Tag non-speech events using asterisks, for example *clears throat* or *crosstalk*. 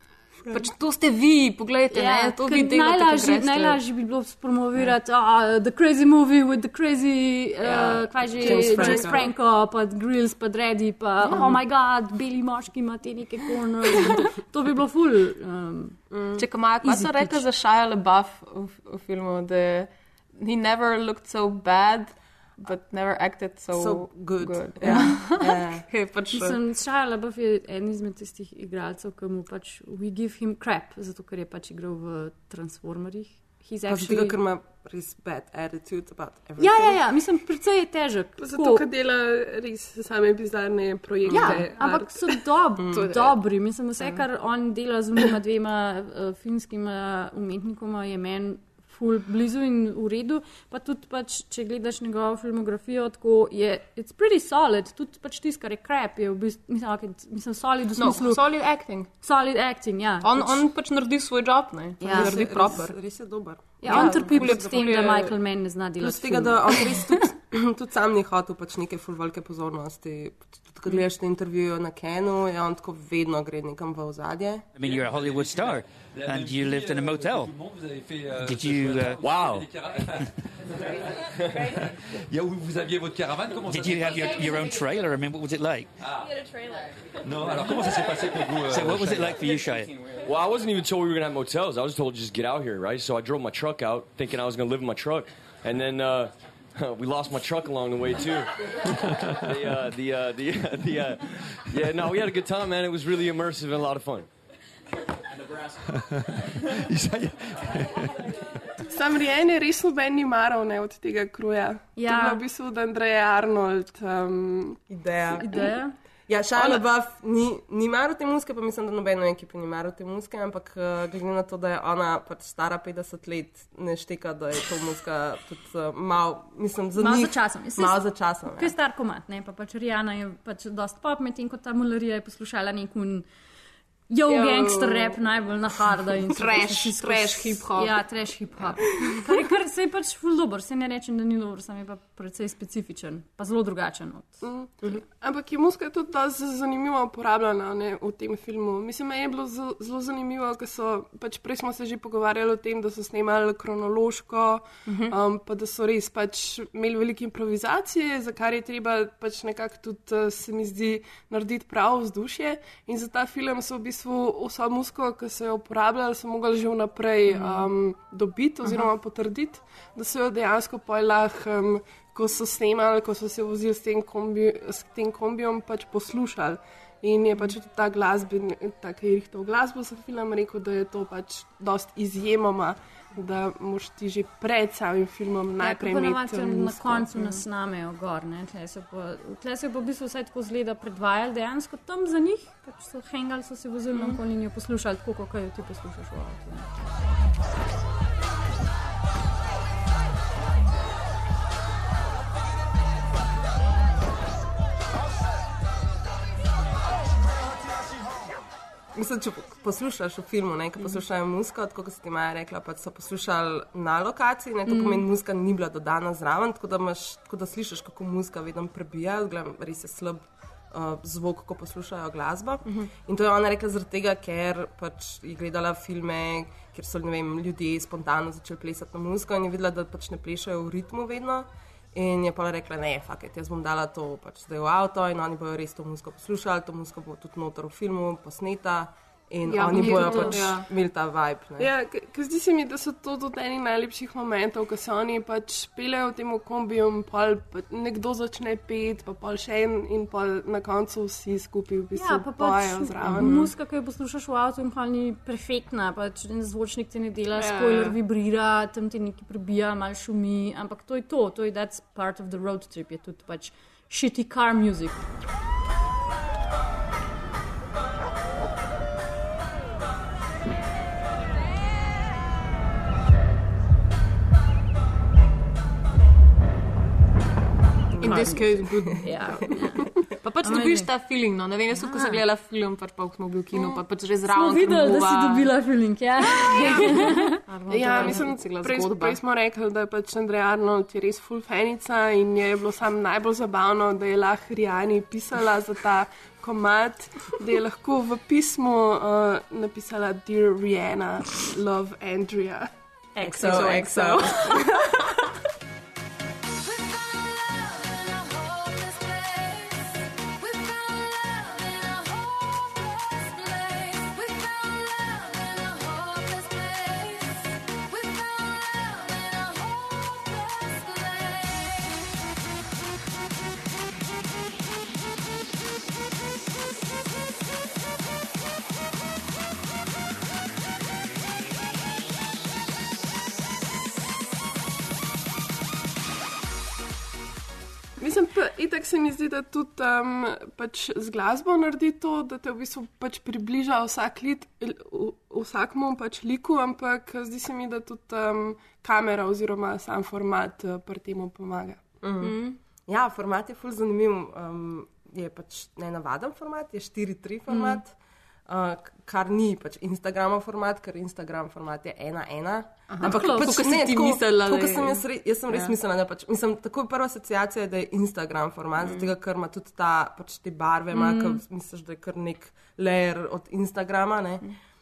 Pač to ste vi, poglejte, ja, ne, to ker vi delate. ko najlažje, najlažje bi bilo spromovirati ja. uh, The Crazy Movie with the Crazy, uh, Ja. kaj že, James Franco. James Franco, pa Grills, pa Dreddy, pa Ja. oh moj bog, beli moški ima te neke corners. *laughs* to bi bilo ful. Um, Če kaj Maja, kaj so rekli za Shia LaBeouf v, v filmu, da he never looked so bad, but never acted so, So good. good. *laughs* Ja. Ja. *laughs* Je pač, Mislim, Shia LaBeouf je en izmed tistih igralcev, ki mu pač we give him crap, zato ker je pač igral v Transformerjih. He's Pa actually... Zato, ker ima res bad attitude about everything. Ja, ja, ja, mislim, precej je težek. Zato, ker dela res same bizarne projekte. Ja, ampak so dob, je- dobri. Mislim, vse, kar on dela z unima dvema uh, filmskima umetnikoma, je meni ful blizu in v redu. Pa tudi, pač, če gledaš njegovo filmografijo, tako je it's pretty solid. Tudi pač tisto, kar je krep, je v bistvu, mislim, okay, mislim solid v No, smislu. solid acting. Solid acting, ja. On, on pač naredi svoj job, ne? Ja. naredi Res- proper. Res je dober. Ja, on trpi pod tem, da Michael Mann ne zna delati. Plus tega, da on res tudi, *clears throat* tudi sam ni hotel pač neke ful velike pozornosti. Tudi, ko gledaš te intervjuje na Kenu, je on tako vedno gre nekam v ozadje. I mean, you're a Hollywood star, and you lived in a motel. Did you? Uh, wow. Il y a où vous aviez votre caravane comment Did s'est you have your, your own trailer? I mean, what was it like? Non, alors comment ça s'est passé pour vous euh, So, what was it like for you, Shia? Well, I wasn't even told we were gonna have motels. I was told to just get out here, right? So I drove my truck out, thinking I was gonna live in my truck, and then uh, *laughs* we lost my truck along the way too. *laughs* the uh, the uh, the the uh, yeah, no, we had a good time, man. It was really immersive and a lot of fun. *laughs* Sam rejen je res noben ni maral ne, od tega kruja. Ja. To je bila v bistvu od Andreja Arnold. Um, Ideja. Ideja? Ja, Ona- LaBeouf ni, ni maral te muske, pa mislim, da nobeno ekipo ni maral te muske, ampak uh, glede na to, da je ona pač stara 50 let, ne šteka, da je to muska tudi uh, mal, mislim, za Malo njih. za časom. Malo za časom. Kaj je star komat, ne? Pa pač Rijana je pač dost pop, medtem ko ta mularija je poslušala nek un Yo, Yo. gangster rap najbolj na harda in Trash, skozi- trash hip-hop. Ja, trash hip hop. Kar, kar se je pač ful dober, se ne rečem, da ni dober, sam je pa precej specifičen, pa zelo drugačen od. Mm. Ampak je muska tudi dosti zanimivo uporabljena ne, v tem filmu. Mislim, je bilo zelo, zanimivo, ker so, pač prej smo se že pogovarjali o tem, da so snemali kronološko, Mhm. um, pa da so res pač imeli veliko improvizacije, za kar je treba pač nekako tudi, uh, se mi zdi, narediti pravo vzdušje. In za ta film so v bistvu vso musko, ki so jo uporabljali, so mogli že vnaprej um, dobiti oziroma potrditi, da so jo dejansko pojlah. Um, ko so snemali, ko so se vozili s tem, kombi, s tem kombijom, pač poslušali. In je pač tudi ta glasben, ta, ki je rihtal glasbo za film, rekel, da je to pač dost izjemoma, da moš ti že pred samim filmom najprej ja, imeti. na koncu nas snamejo gor. ne, Tle so pa, tle so pa v bistvu vsaj tako zgleda predvajali dejansko tam za njih, pač so hengali, so se vozili Mhm. naokoli in jo poslušali, tako kot jo ti poslušaš v avtu. Mislim, če poslušaš v filmu, ne, ko poslušajo muziko, tako kot si ti Maja rekla, pa so poslušali na lokaciji, ne, to Mhm. pomeni, muzika ni bila dodana zraven, tako da, imaš, tako da slišiš, kako muzika vedno prebija, gledam, res je slab uh, zvok, ko poslušajo glasbo. Mhm. In to je ona rekla zaradi tega, ker pač je gledala filme, kjer so vem, ljudje spontano začeli plesati na muziko in je videla, da pač ne plešajo v ritmu vedno. In je pa rekla, ne, faket, jaz bom dala to pač zdaj v avto in oni bodo res to muziko poslušali, to muziko bo tudi noter v filmu posneta in Ja, ja, oni to, pač ja. ja. imeli ta vibe. Ne? Ja, ker zdi se mi, da so to tudi eni najlepših momentov, ko se oni pač pelejo v tem kombiju, pa nekdo začne pet, pa pol še en in pol na koncu vsi skupaj v bistvu Ja, pa pač pojejo zraven. muzika, ki jo poslušaš v avtu, in pa ni perfektna, pač en zvočnik ti ne dela, Ja, spoiler ja. vibrira, tam ti nekaj prebija, mal šumi, ampak to je to, to je that's part of the road trip, je tudi pač shitty car music. In this case, good. *laughs* Ja. Pa pač Amazing. dobiš ta feeling. No. Ne vem, jaz, ko sem gledala film, pa ko smo bili v kinu, pa pač že zraven. Smo videli, da si dobila feeling, ja. *laughs* Ja, *laughs* mislim, prej, prej smo rekli, da je pač Andrej Arnold je res full fanica in je bilo sam najbolj zabavno, da je lahko Rijani pisala za ta komat, da je lahko v pismu uh, napisala Dear Rihanna, love Andrea. XO, XO. Mislim, pa itak se mi zdi, da tudi um, pač z glasbo naredi to, da te v bistvu pač približa vsak lit, v- vsakmu pač liku, ampak zdi se mi, da tudi um, kamera oziroma sam format uh, pri tem pomaga. Mhm. Ja, format je ful zanimiv. Um, je pač nenavaden format, je 4-3 format, mm. Uh, kar ni pač Instagramov format, ker Instagram format je 1-1. Ampak Tako, pač, ne, tako- mislila, tako, sem jaz, re, jaz sem res Ja. mislila, da pač, mislim, tako je prva asociacija, je, da je Instagram format, mm. zato ker ima tudi ta, pač te barve, ima, Mm. mm. misliš, da je kar nek layer od Instagrama. Ne?